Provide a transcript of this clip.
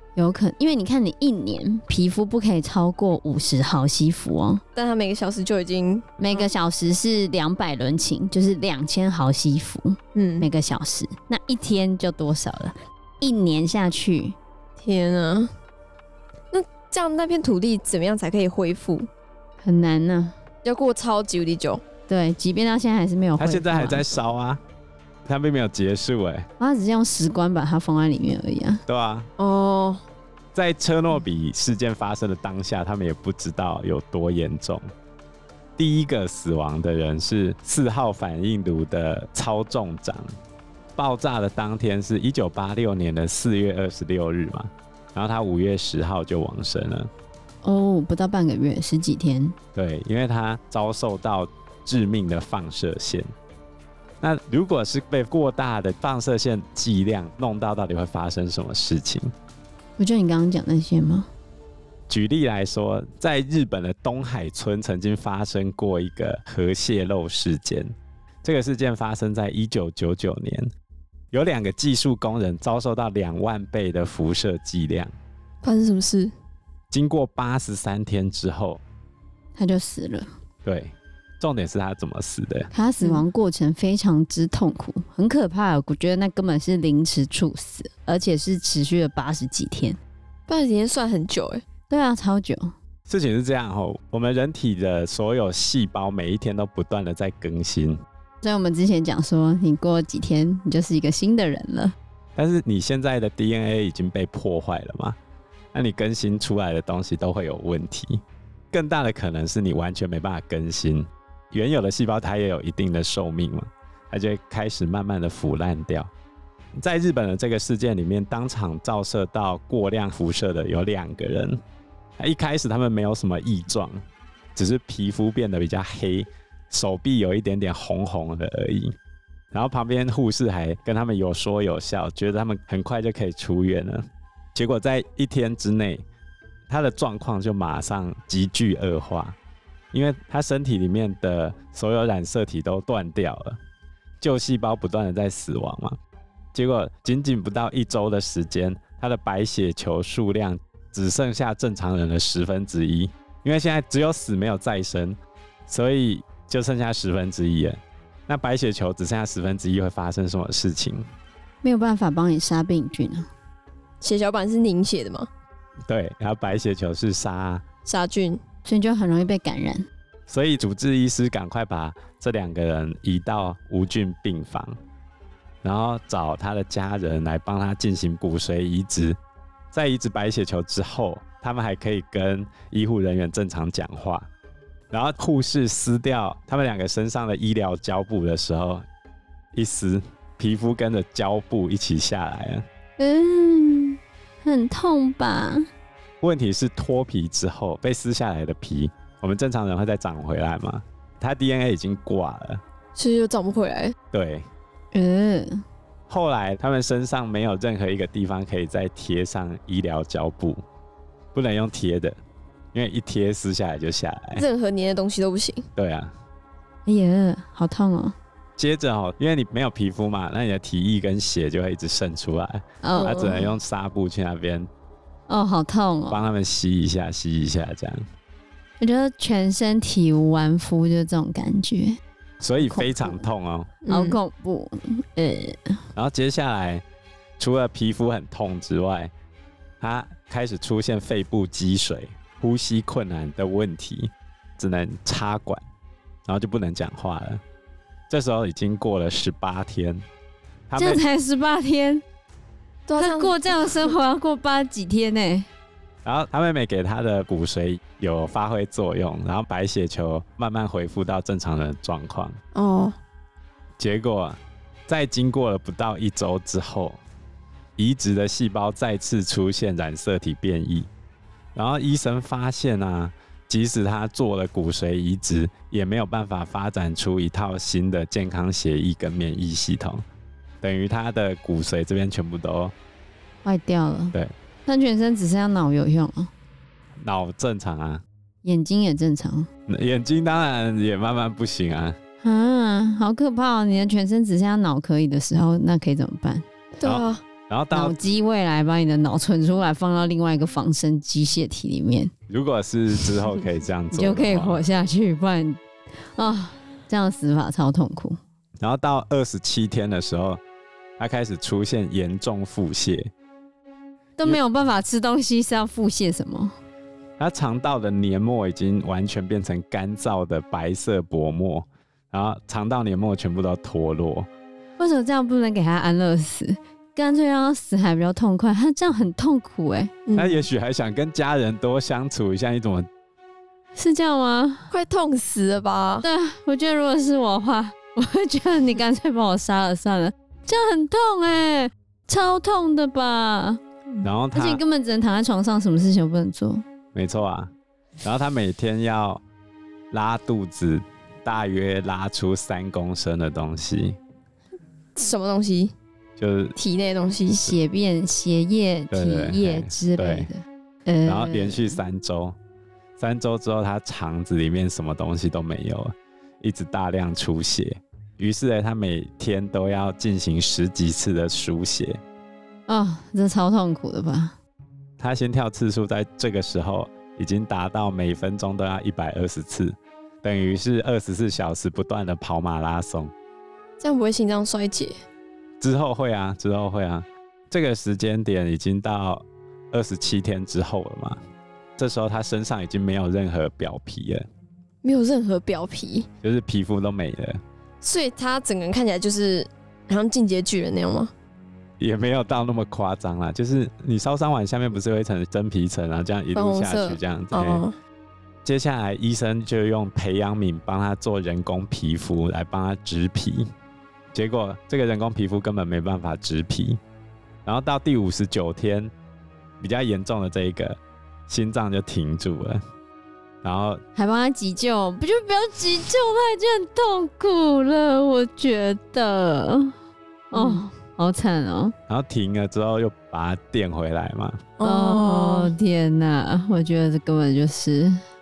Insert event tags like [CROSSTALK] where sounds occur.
有可能，因为你看你一年皮肤不可以超过五十毫西弗哦，但他每个小时就已经每个小时是两百伦琴，就是两千毫西弗嗯每个小时，那一天就多少了？一年下去天啊！那这样那片土地怎么样才可以恢复？很难啊呢、要过超级无敌久，对，即便到现在还是没有恢复 [LAUGHS] 他啊，现在还在烧啊，他并没有结束哎、他只是用石棺把它封在里面而已啊。对啊，哦，在车诺比事件发生的当下，他们也不知道有多严重。第一个死亡的人是四号反应炉的操纵长。爆炸的当天是一九八六年的四月二十六日嘛，然后他五月十号就往生了。哦，不到半个月，十几天，对，因为它遭受到致命的放射线。那如果是被过大的放射线剂量弄到，到底会发生什么事情？不就你刚刚讲那些吗？举例来说，在日本的东海村曾经发生过一个核泄漏事件。这个事件发生在一九九九年，有两个技术工人遭受到两万倍的辐射剂量，发生什么事？经过八十三天之后，他就死了，对，重点是他怎么死的。他死亡过程非常之痛苦，很可怕。啊我觉得那根本是凌迟处死，而且是持续了八十几天。八十几天算很久哎、对啊，超久。事情是这样哦，我们人体的所有细胞每一天都不断的在更新，所以我们之前讲说，你过几天你就是一个新的人了。但是你现在的 DNA 已经被破坏了嘛？那你更新出来的东西都会有问题。更大的可能是你完全没办法更新，原有的细胞它也有一定的寿命嘛，它就会开始慢慢的腐烂掉。在日本的这个事件里面，当场照射到过量辐射的有两个人，一开始他们没有什么异状，只是皮肤变得比较黑，手臂有一点点红红的而已。然后旁边护士还跟他们有说有笑，觉得他们很快就可以出院了。结果在一天之内，他的状况就马上急剧恶化，因为他身体里面的所有染色体都断掉了，旧细胞不断的在死亡嘛。结果仅仅不到一周的时间，他的白血球数量只剩下正常人的十分之一，因为现在只有死没有再生，所以就剩下十分之一了。那白血球只剩下十分之一会发生什么事情？没有办法帮你杀病菌啊。血小板是凝血的嘛，对，然后白血球是杀，杀菌。所以你就很容易被感染。所以主治医师赶快把这两个人移到无菌病房，然后找他的家人来帮他进行骨髓移植。在移植白血球之后，他们还可以跟医护人员正常讲话。然后护士撕掉他们两个身上的医疗胶布的时候，一撕，皮肤跟着胶布一起下来啊了。嗯，很痛吧？问题是脱皮之后被撕下来的皮，我们正常人会再长回来吗？它 DNA 已经挂了。所以就长不回来。对，呃，后来他们身上没有任何一个地方可以再贴上医疗胶布，不能用贴的，因为一贴撕下来就下来。任何粘的东西都不行。对啊，哎呀，好痛哦。接着哦，因为你没有皮肤嘛，那你的体液跟血就会一直渗出来，哦，他只能用纱布去那边哦，好痛哦！帮他们吸一下、吸一下这样，我觉得全身体无完肤，就这种感觉，所以非常痛哦。好嗯恐怖。呃，然后接下来，除了皮肤很痛之外，他开始出现肺部积水、呼吸困难的问题，只能插管，然后就不能讲话了。这时候已经过了十八天，他这们样才十八天，对啊，这他样过这样的生活要过八几天呢？然后他妹妹给他的骨髓有发挥作用，然后白血球慢慢恢复到正常人的状况。哦，结果在经过了不到一周之后，移植的细胞再次出现染色体变异，然后医生发现啊，即使他做了骨髓移植，也没有办法发展出一套新的健康协议跟免疫系统，等于他的骨髓这边全部都坏掉了。对，他全身只剩下脑有用啊，脑正常啊，眼睛也正常眼睛当然也慢慢不行啊，啊，好可怕哦！你的全身只剩下脑可以的时候，那可以怎么办？对啊，然后到脑机未来把你的脑存出来，放到另外一个仿生机械体里面，如果是之后可以这样 [LAUGHS] 你做，就可以活。下去。不然啊、这样死法超痛苦。然后到二十七天的时候，他开始出现严重腹泻，都没有办法吃东西，是要腹泻什么？他肠道的黏膜已经完全变成干燥的白色薄膜，然后肠道黏膜全部都脱落。为什么这样不能给他安乐死？干脆让他死还比较痛快，他这样很痛苦哎、嗯他也许还想跟家人多相处一下，你怎么？是这样吗？快痛死了吧？对啊，我觉得如果是我的话， [LAUGHS] 我会觉得你干脆把我杀了算了，这样很痛哎、超痛的吧？然后嗯而且他你根本只能躺在床上，什么事情都不能做。没错啊，然后他每天要拉肚子，大约拉出三公升的东西，什么东西？就是体内的东西？血便、血液、对对体液之类的。呃然后连续三周，三周之后，他肠子里面什么东西都没有了，一直大量出血。于是呢，他每天都要进行十几次的输血，哦，这超痛苦的吧？他心跳次数在这个时候已经达到每分钟都要一百二十次，等于是二十四小时不断的跑马拉松。这样不会心脏衰竭？之后会啊，之后会啊。这个时间点已经到二十七天之后了嘛，这时候他身上已经没有任何表皮了，没有任何表皮，就是皮肤都没了，所以他整个人看起来就是好像进阶巨人那样吗？也没有到那么夸张啦。就是你烧伤完下面不是有一层真皮层啊，这样一粉路红下色去这样子。嘿哦，接下来医生就用培养皿帮他做人工皮肤来帮他植皮，结果这个人工皮肤根本没办法植皮，然后到第五十九天，比较严重的这一个心脏就停住了，然后还帮他急救，不就不要急救，他已经很痛苦了，我觉得，哦，嗯好惨哦，然后停了之后又把它垫回来嘛，哦哦，天哪，我觉得这根本就是，